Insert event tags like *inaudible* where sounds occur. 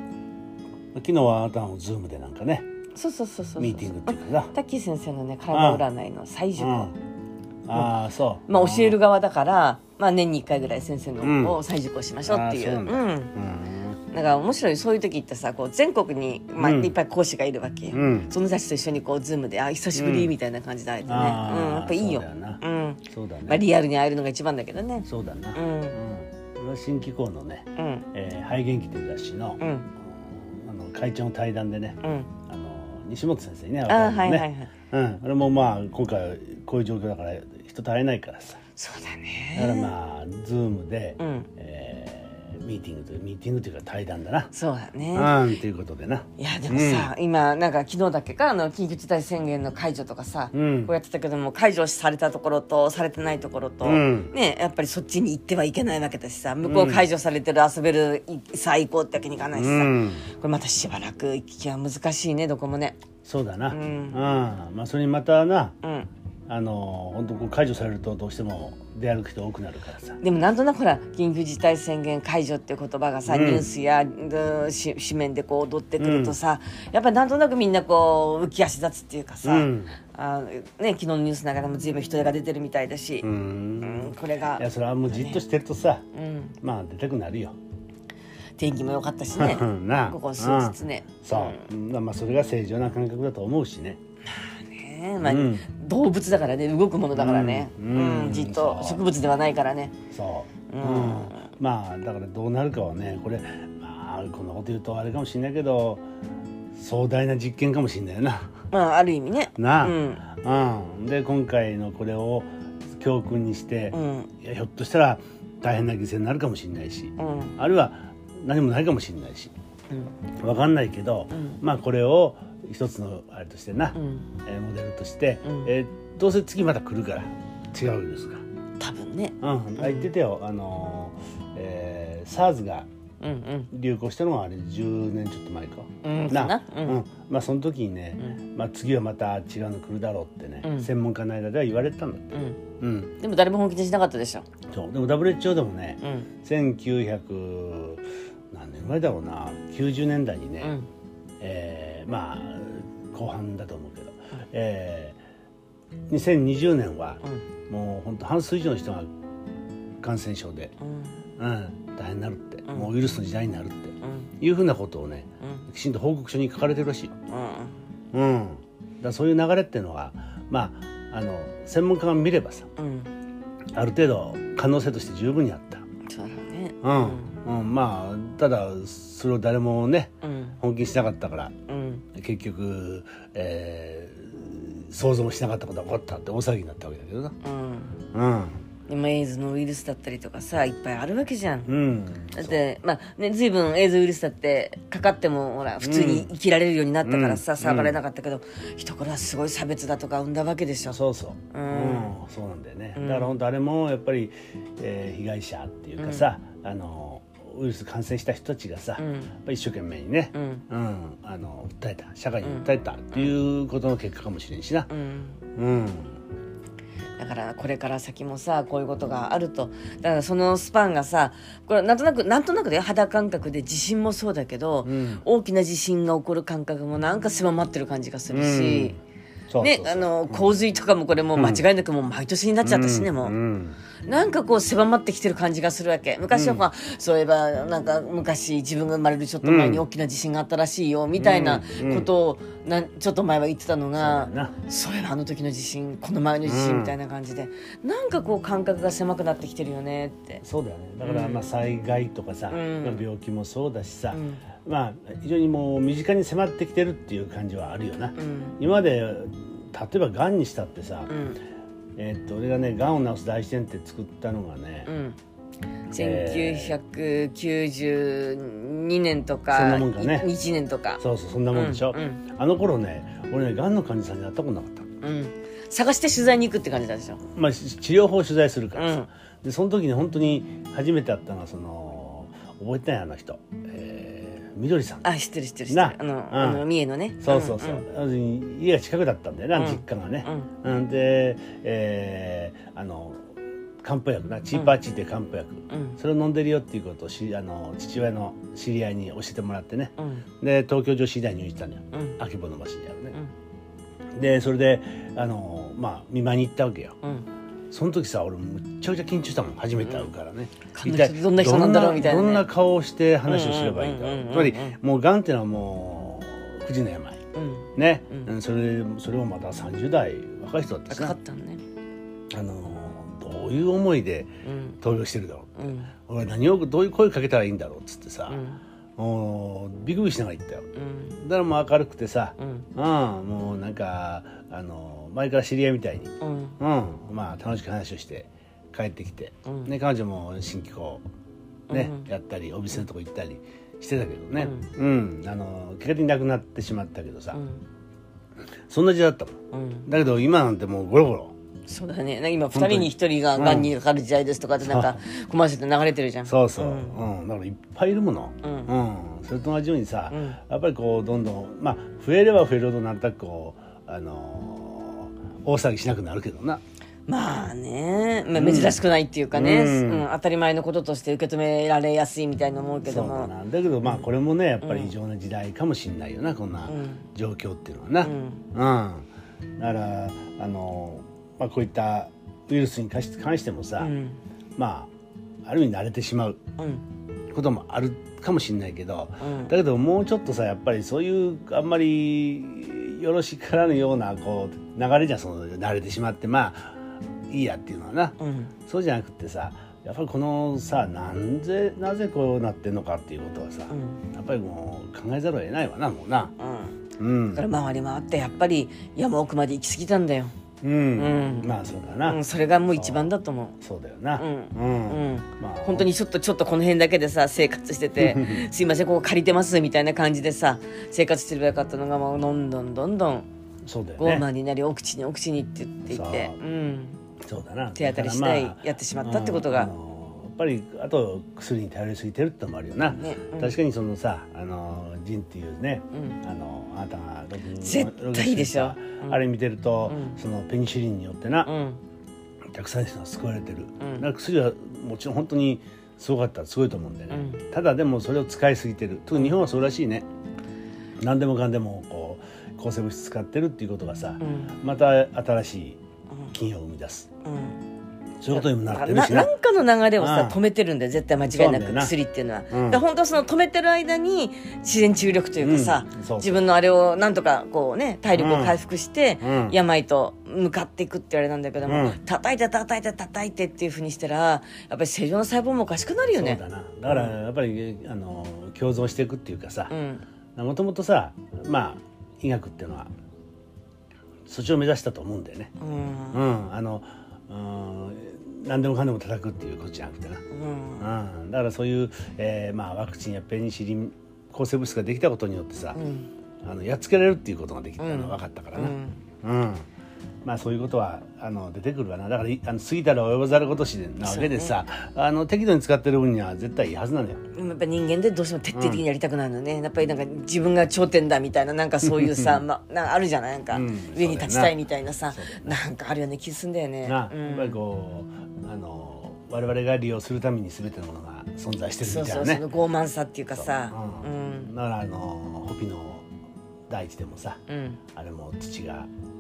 昨日はあなたのズームでなんかねそうそうそうそうそう。ミーティングっていうかなタッキー先生のね、体占いの最う初、んああそうまあ教える側だから、まあ年に一回ぐらい先生うんのを再受講しましょうっていう。あーうん。そううんだから面白いそういう時ってさ、こう全国にまあうんいっぱい講師がいるわけ。うんその人たちと一緒にこうズームであ久しぶうりんみたいな感じで会えてね。うん、あーやっぱいいよ。そうだよなうん。そうだまあねリアルに会えるのが一番だけどね。そうだなううんん。俺は新機構のねうん。えー肺元気という雑誌のうあん。の会長の対談でねうん。あの西本先生にねああ会うーはいはいはねい。うん俺もまあ今回こういう状況だから人足りないからさそうだだからね。まあズームで、うん。えーミーティングというミーティングというか対談だな。そうだね。うんということでな。いやでもさ、今なんか昨日だっけかあの緊急事態宣言の解除とかさ、うんこうやってたけども解除されたところとされてないところと、うんねやっぱりそっちに行ってはいけないわけだしさ向こう解除されてる遊べるいさあ行こうってわけにいかないしうさ、ん、これまたしばらく行き来は難しいねどこもねそうだな。ううんん、まあそれにまたな、うんあの本当こう解除されるとどうしても出歩く人多くなるからさ。でもなんとなくほら緊急事態宣言解除っていう言葉がさ、うんニュースやうんし紙面でこう踊ってくるとさ、やっぱりなんとなくみんなこう浮き足立つっていうかさ、うん。あね、昨日のニュースながらも随分人が出てるみたいだし、ううんん。これがいや、それはもうじっとしてるとさ、うん、まあ出たくなるよ。天気も良かったしね *laughs* なあここ数日ね。そう。うんまあそれが正常な感覚だと思うしね。ねえまあうん動物だからね動くものだからね、ううんんうんじっとそう植物ではないからねそう、ううんんまあだからどうなるかはねこれまあこんなこと言うとあれかもしれないけど壮大な実験かもしれない *laughs* な。まあある意味ねなあ、うんうんで今回のこれを教訓にして、うんいやひょっとしたら大変な犠牲になるかもしれないし、うんあるいは何もないかもしれないしうんわかんないけど、うんまあこれを一つのあれとしてな、うんえーモデルとして、うんえーどうせ次また来るから違うんですか。多分ねうん、あ言ってたよ、あのーえー、SARS がうん流行したのはあれ10年ちょっと前か、うんうんなかうなんうんまあ、その時にね、うんまあ、次はまた違うの来るだろうってね、うん専門家の間では言われてたんだって、うんうん、でも誰も本気にしなかったでしょそうでも WHO でもねうん1900何年前だろうな90年代にね、うんえーまあ後半だと思うけど、えー、2020年はうんもう本当半数以上の人が感染症で。うんうん、大変になるって、んもうウイルスの時代になるってうんいうふうなことをねうんきちんと報告書に書かれてるらしい、うんうん、だからそういう流れっていうのはまああの専門家が見ればさうんある程度可能性として十分にあった、そうだねうんうん、まあただそれを誰もねうん本気にしなかったからうん結局、えー想像もしなかったことが起こったって大騒ぎになったわけだけどなうんうんでもエイズのウイルスだったりとかさいっぱいあるわけじゃん、うんだってまあね随分エイズウイルスだってかかってもほら普通に生きられるようになったからさ、うん騒がれなかったけど、一頃はすごい差別だとか生んだわけでしょそうそう、ううんんそうなんだよね、うんだから本当あれもやっぱり、えー被害者っていうかさ、あのウイルス感染した人たちがさ、うやっんぱ一生懸命にね、ううんんあの訴えた社会に訴えたっていうことの結果かもしれんしなうんうん、だからこれから先もさこういうことがあるとだからそのスパンがさこれなんとなくなんとなくで肌感覚で地震もそうだけど、うん大きな地震が起こる感覚もなんか狭まってる感じがするし、そうそうそうねあの洪水とかもこれもう間違いなくもう毎年になっちゃったしね、もう。んなんかこう狭まってきてる感じがするわけ昔は、まあそういえばなんか昔自分が生まれるちょっと前にうん大きな地震があったらしいよみたいなうんことをなんちょっと前は言ってたのがそうだなそういえばあの時の地震この前の地震みたいな感じで、なんかこう感覚が狭くなってきてるよねって。そうだよねだからうんまあ災害とかさ、うんまあ、病気もそうだしさ、うんまあ非常にもう身近に迫ってきてるっていう感じはあるよな、うん今まで例えばがんにしたってさ、うんえーっと俺がねがんを治す大支店って作ったのがね、うんえ1992年とかそんなもんかね1年とかそうそうそんなもんでしょ、うんうんあの頃ね俺ねがんの患者さんに会ったことなかったうん、探して取材に行くって感じなんでしょ。まあ、し治療法を取材するからうさ、でその時に本当に初めて会ったのはその覚えてないあの人、えー、みどりさんあ知ってる知ってる知ってなるあの,、うんあの三重のねそうそうそう、んん要するに家が近くだったんだよな、うん実家がね、うんで、えーあの漢方薬なチーパーチーって漢方薬、うんそれを飲んでるよっていうことをしあの父親の知り合いに教えてもらってねうんで東京女子医大に入院したのようん秋穂の橋にあるねう、んでそれであのまあ見舞いに行ったわけようんその時さ俺むっちゃくちゃ緊張したもん初めて会うからね、うんどんな人なんだろうみたいなねどんな顔をして話をすればいいんだうんうんうんうんろううんつまりもうがんってのはもう不治の病うんね、うんうんそれそれをまた30代若い人だったし高かなったのねあのどういう思いでうん投票してるだろううん俺は何をどういう声かけたらいいんだろうっつってうさ、んもうビクビクしながら言ったようんだからもう明るくてさ、うんうん、もうなんかあの前から知り合いみたいに、うんうんまあ、楽しく話をして帰ってきて、うんね、彼女も新規校、ねうんやったりお店のとこ行ったりしてたけどね、ううんあの結果的になくなってしまったけどさ、うんそんな時代だったもんうんだけど今なんてもうゴロゴロそうだねなんか今当に2人に1人ががんにかかる時代ですとかってなんかコマーシャルで流れてるじゃんそうそう、ううんんだからいっぱいいるもの、うんうんそれと同じようにさ、うんやっぱりこうどんどん、まあ、増えれば増えるほどなんとなくこう、あのー大騒ぎしなくなるけどなまあね、まあ、珍しくないっていうかね、ううんん当たり前のこととして受け止められやすいみたいに思うけどそうだもなだけどまあこれもねやっぱり異常な時代かもしれないよなこんなうん状況っていうのはな、うんだから、あのーまあ、こういったウイルスに関し関してもさ、うんまあある意味慣れてしまううんこともあるかもしれないけど、うんだけどもうちょっとさやっぱりそういうあんまりよろしからぬようなこう流れじゃんその慣れてしまってまあいいやっていうのはな、うんそうじゃなくってさやっぱりこのさなんでなぜこうなってんのかっていうことはさ、うんやっぱりもう考えざるを得ないわなもうなうんうだんから回り回ってやっぱり山奥まで行き過ぎたんだよ、うん、うんまあそうだな、うん、それがもう一番だと思うそうだよなうんうんうんまあ本当にちょっとちょっとこの辺だけでさ生活し *laughs* ててすいませんここ借りてますみたいな感じでさ生活してればよかったのがもうどんどんどんどんそうだよ傲慢ねになりお口にお口にって言っていて、そううんそうだな手当たり次だから第まあやってしまったってことがうんあのやっぱりあと薬に頼りすぎてるってのもあるよな、ねうん確かにそのさあのジンっていうね、うあのあなたがログ絶対でしょログしてたあれ見てると、うんそのペニシリンによってな、うんたくさんの人が救われてる、うんだから薬はもちろん本当にすごかったらすごいと思うんでね、うただでもそれを使いすぎてる特に日本はそうらしいね何でもかんでもこう抗生物質使ってるっていうことがさ、うんまた新しい菌を生み出すうんそういうことにもなってるなしななんかの流れをさうん止めてるんだよ絶対間違いそうななんだくよな薬っていうのは、うんだから本当はその止めてる間に自然治癒力というかさ、うんそうそう自分のあれをなんとかこうね体力を回復して、うん病と向かっていくってあれなんだけども、うん叩いて叩いて叩いてっていうふうにしたらやっぱり正常な細胞もおかしくなるよねそうだなだからやっぱりあの共存していくっていうかさうんもともとさまあ医学っていうのはそっちを目指したと思うんだよねうんうんあのうん何でもかんでも叩くっていうことじゃなくてな、うんうん、だからそういう、えーまあ、ワクチンやペニシリン抗生物質ができたことによってさ、うんあのやっつけられるっていうことができたうんの分かったからうな、んうんまあそういうことはあの出てくるわなだからいあの過ぎたら及ばざることしなわけでさ、あの適度に使ってる分には絶対いいはずなのよ。でもやっぱ人間でどうしても徹底的にやりたくなるのね、やっぱりなんか自分が頂点だみたいななんかそういうさ、ま、なんかあるじゃないなんかうん上に立ちたいみたいなさ、そうだよなんかあるよね気すんだよね。な、うんやっぱりこうあの我々が利用するために全てのものが存在してるそうみたいなそうねその傲慢さっていうかさううんん、だからあのホピの大地でもさうんあれも土が、